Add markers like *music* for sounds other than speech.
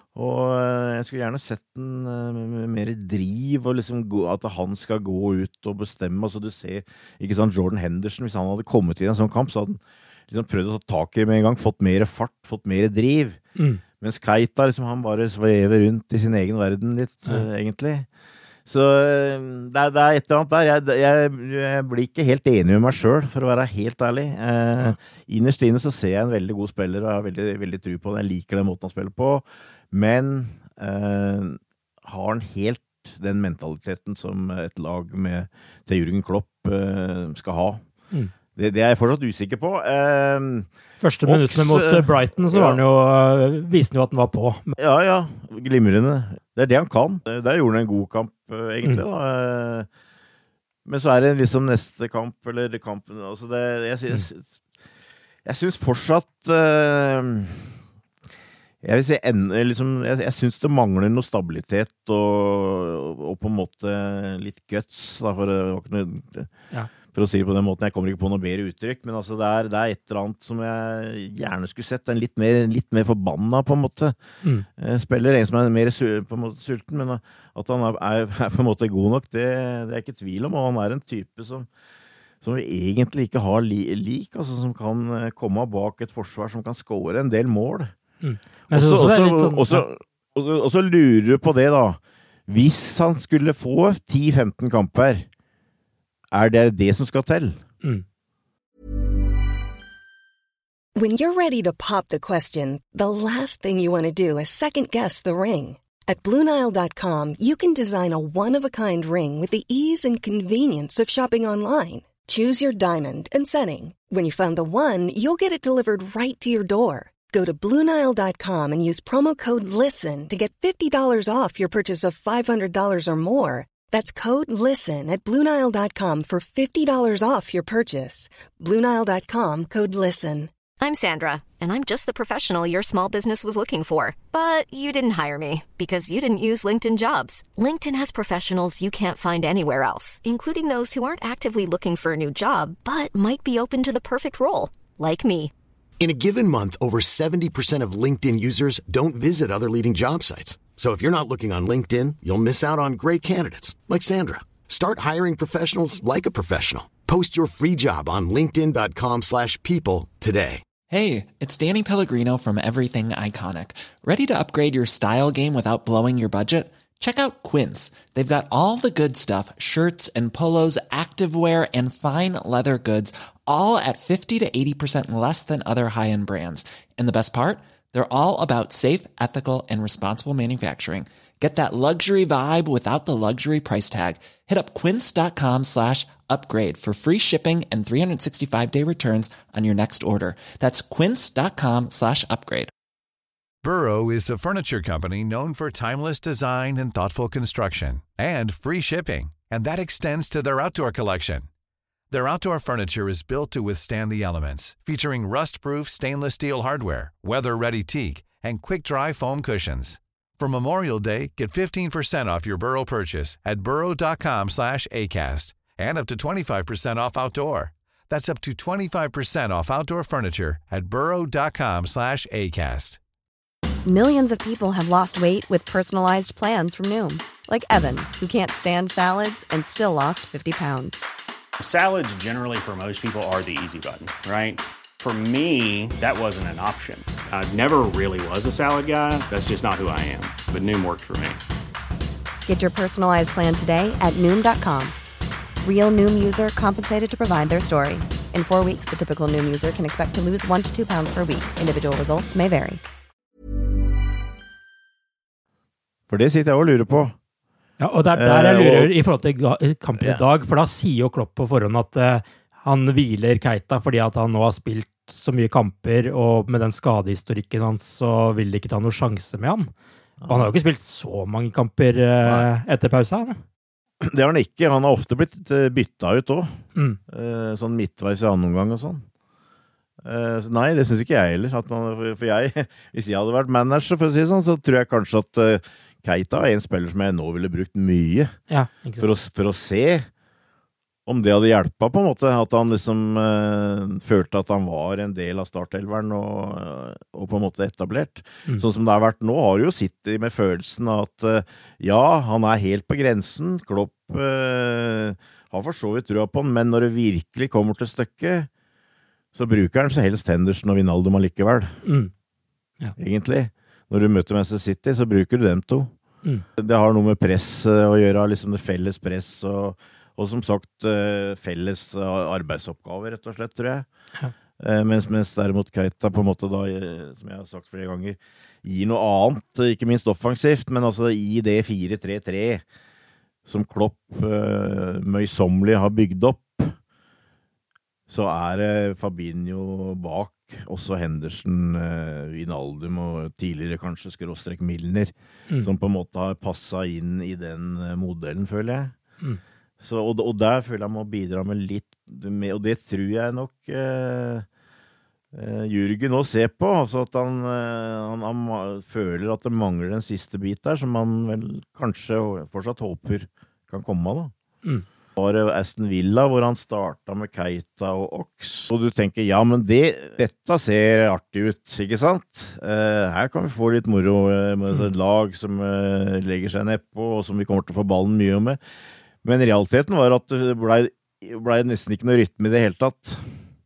Og uh, jeg skulle gjerne sett den uh, med med mer driv, og liksom gå, at han skal gå ut og bestemme. altså Du ser ikke sant, Jordan Henderson, hvis han hadde kommet i en sånn kamp, så hadde han liksom prøvd å ta tak i med en gang. Fått mer fart, fått mer driv. Mm. Mens Keita liksom, han bare svever rundt i sin egen verden litt, mm. eh, egentlig. Så eh, det er, det er et eller annet der. Jeg, jeg, jeg blir ikke helt enig med meg sjøl, for å være helt ærlig. Eh, Innerst inne så ser jeg en veldig god spiller, og har veldig, veldig tru på den. Jeg liker den måten han spiller på. Men eh, har han helt den mentaliteten som et lag med, til Jürgen Klopp eh, skal ha? Mm. Det, det er jeg fortsatt usikker på. Eh, Første minuttene mot Brighton så var han jo, eh, viste han jo at han var på. Ja, ja. Glimrende. Det er det han kan. Der gjorde han en god kamp, eh, egentlig. da. Eh, Men så er det liksom neste kamp, eller kampen altså det, Jeg, jeg, jeg syns fortsatt Jeg vil si en, liksom, Jeg, jeg syns det mangler noe stabilitet og, og på en måte litt guts, da, for, å- Ja. For å si det på den måten. Jeg kommer ikke på noe bedre uttrykk, men altså det, er, det er et eller annet som jeg gjerne skulle sett. En litt mer, litt mer forbanna, på en måte Mm. eh, spiller. En som er mer måte sulten, men at han er, er, på en måte god nok, det, det er ikke tvil om. Og han er en type som, som vi egentlig ikke har li, lik, altså som kan eh, komme bak et forsvar som kan score en del mål. Mm. Og så lurer du på det, da. Hvis han skulle få 10-15 kamper, er det det som skal til? Mm. When you're ready to pop the question, the last thing you want to do is second guess the ring. At Bluenile.com, you can design a one of a kind ring with the ease and convenience of shopping online. Choose your diamond and setting. When you find the one, you'll get it delivered right to your door. Go to Bluenile.com and use promo code LISTEN to get $50 off your purchase of $500 or more. That's code LISTEN at Bluenile.com for $50 off your purchase. Bluenile.com code LISTEN. I'm Sandra, and I'm just the professional your small business was looking for. But you didn't hire me because you didn't use LinkedIn jobs. LinkedIn has professionals you can't find anywhere else, including those who aren't actively looking for a new job but might be open to the perfect role, like me. In a given month, over 70% of LinkedIn users don't visit other leading job sites. So if you're not looking on LinkedIn, you'll miss out on great candidates like Sandra. Start hiring professionals like a professional. Post your free job on linkedin.com/people today. Hey, it's Danny Pellegrino from Everything Iconic. Ready to upgrade your style game without blowing your budget? Check out Quince. They've got all the good stuff shirts and polos, activewear, and fine leather goods, all at 50 to 80% less than other high end brands. And the best part? They're all about safe, ethical, and responsible manufacturing. Get that luxury vibe without the luxury price tag. Hit up quince.com slash upgrade for free shipping and 365 day returns on your next order. That's quince.com slash upgrade. Burrow is a furniture company known for timeless design and thoughtful construction and free shipping, and that extends to their outdoor collection. Their outdoor furniture is built to withstand the elements, featuring rust-proof stainless steel hardware, weather-ready teak, and quick-dry foam cushions. For Memorial Day, get 15% off your Burrow purchase at burrow.com slash ACAST and up to 25% off outdoor. That's up to 25% off outdoor furniture at burrow.com slash ACAST. Millions of people have lost weight with personalized plans from Noom, like Evan, who can't stand salads and still lost 50 pounds. Salads, generally, for most people, are the easy button, right? For me, that wasn't an option. I never really was a salad guy. That's just not who I am. But Noom worked for me. Get your personalized plan today at Noom.com. Real Noom user compensated to provide their story. In four weeks, the typical Noom user can expect to lose one to two pounds per week. Individual results may vary. For det sitter jeg og lurer på. Ja, og det er der jeg Eh, lurer og- i forhold til kampen Ja. i dag, for da sier jo Klopp på forhånd at uh, han hviler Keita fordi at han nå har spilt så mye kamper, og med den skadehistorikken hans så vil de ikke ta noen sjanse med han. Og han har jo ikke spilt så mange kamper uh, etter pausa. han. Det har han ikke. Han har ofte blitt eh, bytta ut òg. Mm. Sånn midtveis i annen omgang og sånn. Uh, Nei, det syns ikke jeg heller. At han, for- jeg, *laughs* hvis jeg hadde vært manager, for å si det sånn, så tror jeg kanskje at eh, Keita er en spiller som jeg nå ville brukt mye. Ja. For å, for å se om det hadde hjelpa, på en måte. At han liksom øh, følte at han var en del av startelveren og, eh, og på en måte etablert. Mm. Sånn som det har vært nå, har du jo sittet med følelsen av at øh, ja, han er helt på grensen. Klopp øh, har for så vidt trua på han, men når det virkelig kommer til stykket, så bruker han så helst Henderson og Vinaldum allikevel, Mm. egentlig. Når du møter Manchester City, så bruker du dem to. Mm. Det har noe med press eh, å gjøre, liksom det felles press, og, og som sagt eh, felles eh, arbeidsoppgaver, rett og slett, tror jeg. Ja. Mens, mens derimot Keita, på en måte da, som jeg har sagt flere ganger, gir noe annet, ikke minst offensivt, men altså i det 4-3-3 som Klopp eh, møysommelig har bygd opp, så er det Fabinho bak, også Henderson, eh, Vinaldum og tidligere kanskje skråstrek Milner, Mm. som på en måte har passa inn i den eh, modellen, føler jeg. Mm. Så, og, og der føler jeg må bidra med litt med, Og det tror jeg nok eh, eh, Jürgen nå ser på. Altså at han, eh, han, han føler at det mangler en siste bit der, som han vel kanskje fortsatt håper kan komme av. da. Mm. Det Aston Villa hvor han starta med Keita og Ox. Og du tenker ja, men det, dette ser artig ut, ikke sant? Eh, her kan vi få litt moro eh, med et lag som eh, legger seg nedpå, og som vi kommer til å få ballen mye med. Men realiteten var at det blei ble nesten ikke noe rytme i det hele tatt.